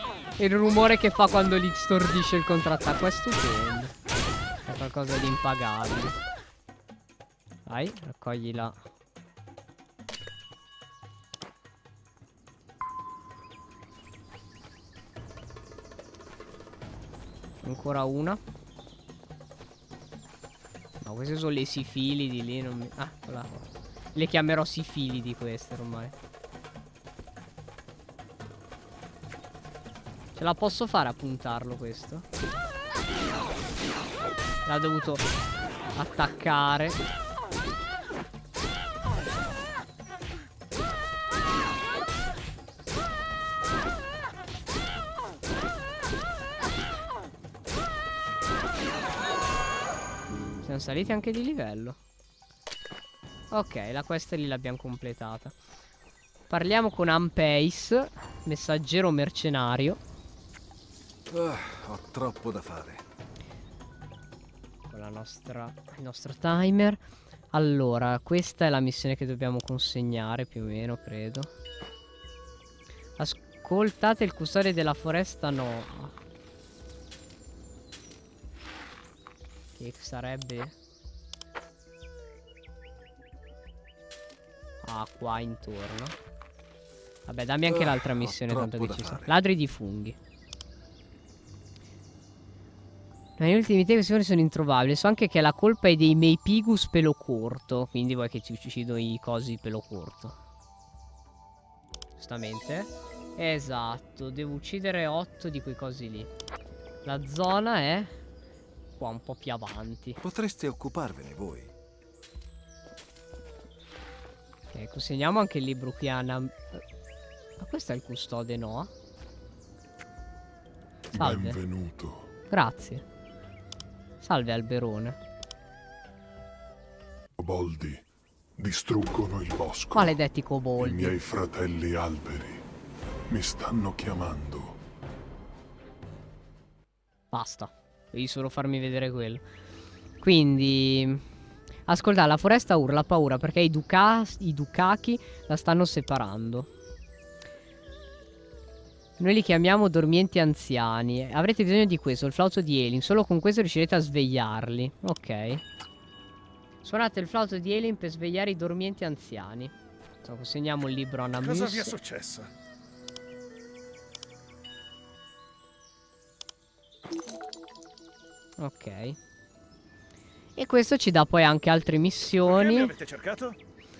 Il rumore che fa quando gli stordisce il contrattacco è stupendo. È qualcosa di impagabile. Vai, raccoglila. Ancora una. No, queste sono le sifilidi lì. Non mi... Ah, quella. Le chiamerò sifilidi queste ormai. Ce la posso fare a puntarlo questo? L'ha dovuto attaccare. Siamo saliti anche di livello. Ok, la quest lì l'abbiamo completata. Parliamo con Ampace, messaggero mercenario. Ah, ho troppo da fare. Con la nostra, il nostro timer. Allora, questa è la missione che dobbiamo consegnare, più o meno, credo. Ascoltate il custode della foresta, no. Che sarebbe... Ah, qua intorno. Vabbè, dammi anche Ah, l'altra missione, tanto che ci fare. Ladri di funghi. Negli ultimi tempi sono introvabili. So anche che la colpa è dei Meipigus pelo corto. Quindi vuoi che ti uccido i cosi pelo corto. Giustamente. Esatto, devo uccidere 8 di quei cosi lì. La zona è qua un po' più avanti. Potreste occuparvene voi. Ok, consegniamo anche il libro qui a Nam... Ma questo è il custode, no? Salve. Benvenuto. Grazie. Salve Alberone. Koboldi distruggono il bosco. Maledetti I coboldi. miei fratelli alberi mi stanno chiamando. Basta. Devi solo farmi vedere quello. Quindi... Ascolta, la foresta urla ha paura perché i, duca- i Dukaki la stanno separando. Noi li chiamiamo dormienti anziani. Avrete bisogno di questo, il flauto di Elin. Solo con questo riuscirete a svegliarli. Ok. Suonate il flauto di Elin per svegliare i dormienti anziani. Insomma, consegniamo il libro a Namus. Cosa vi è successo? Ok. E questo ci dà poi anche altre Perché mi missioni. avete cercato?